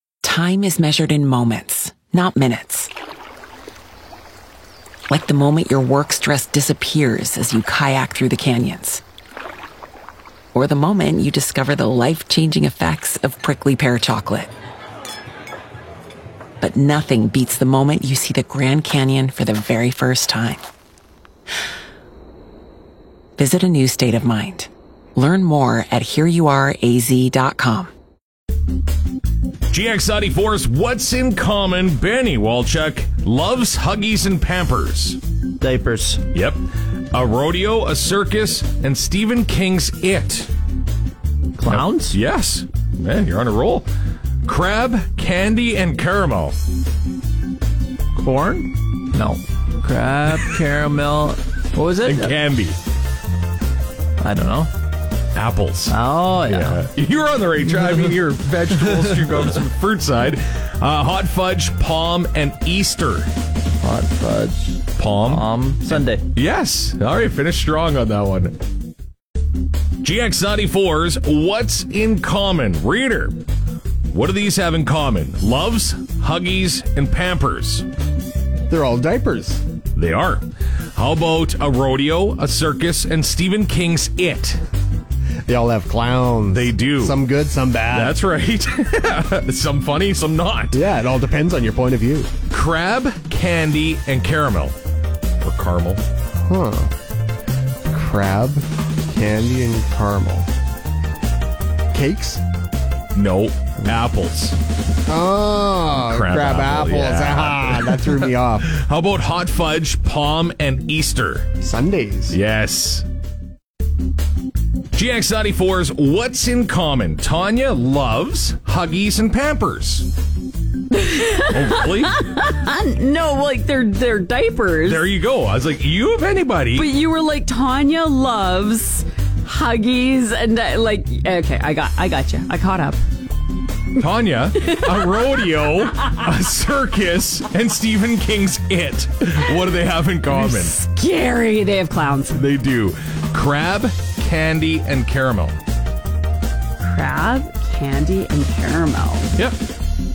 Time is measured in moments, not minutes. Like the moment your work stress disappears as you kayak through the canyons. Or the moment you discover the life changing effects of prickly pear chocolate. But nothing beats the moment you see the Grand Canyon for the very first time. Visit a new state of mind. Learn more at hereyouareaz.com. GX94's What's in Common? Benny Walchuk loves Huggies and Pampers. Diapers. Yep. A rodeo, a circus, and Stephen King's It. Clowns? Yes. Man, you're on a roll. Crab, candy, and caramel. Corn? No. Crab, caramel. What was it? And candy. I don't know. Apples. Oh, yeah. You're on the right track. I mean, your vegetables, you go to some fruit side. Uh, hot fudge, palm, and Easter. Hot fudge. Palm. Um, Sunday. Yes. All right, finish strong on that one. GX94's What's in Common? Reader, what do these have in common? Loves, Huggies, and Pampers. They're all diapers. They are. How about a rodeo, a circus, and Stephen King's It? They all have clowns. They do. Some good, some bad. That's right. some funny, some not. yeah, it all depends on your point of view. Crab, candy, and caramel. Or caramel. Huh. Crab, candy, and caramel. Cakes? No, apples. Oh, Crab crab, apple, apples. yeah. Ah, that threw me off. How about hot fudge, palm, and Easter? Sundays. Yes. GX94's What's in Common? Tanya loves Huggies and Pampers. oh, really? No, like they're they're diapers. There you go. I was like, you of anybody. but you were like Tanya loves Huggies and uh, like okay, I got I got you. I caught up. Tanya, a rodeo, a circus, and Stephen King's It. What do they have in common? Scary. They have clowns. They do crab, candy, and caramel. Crab, candy, and caramel. Yep.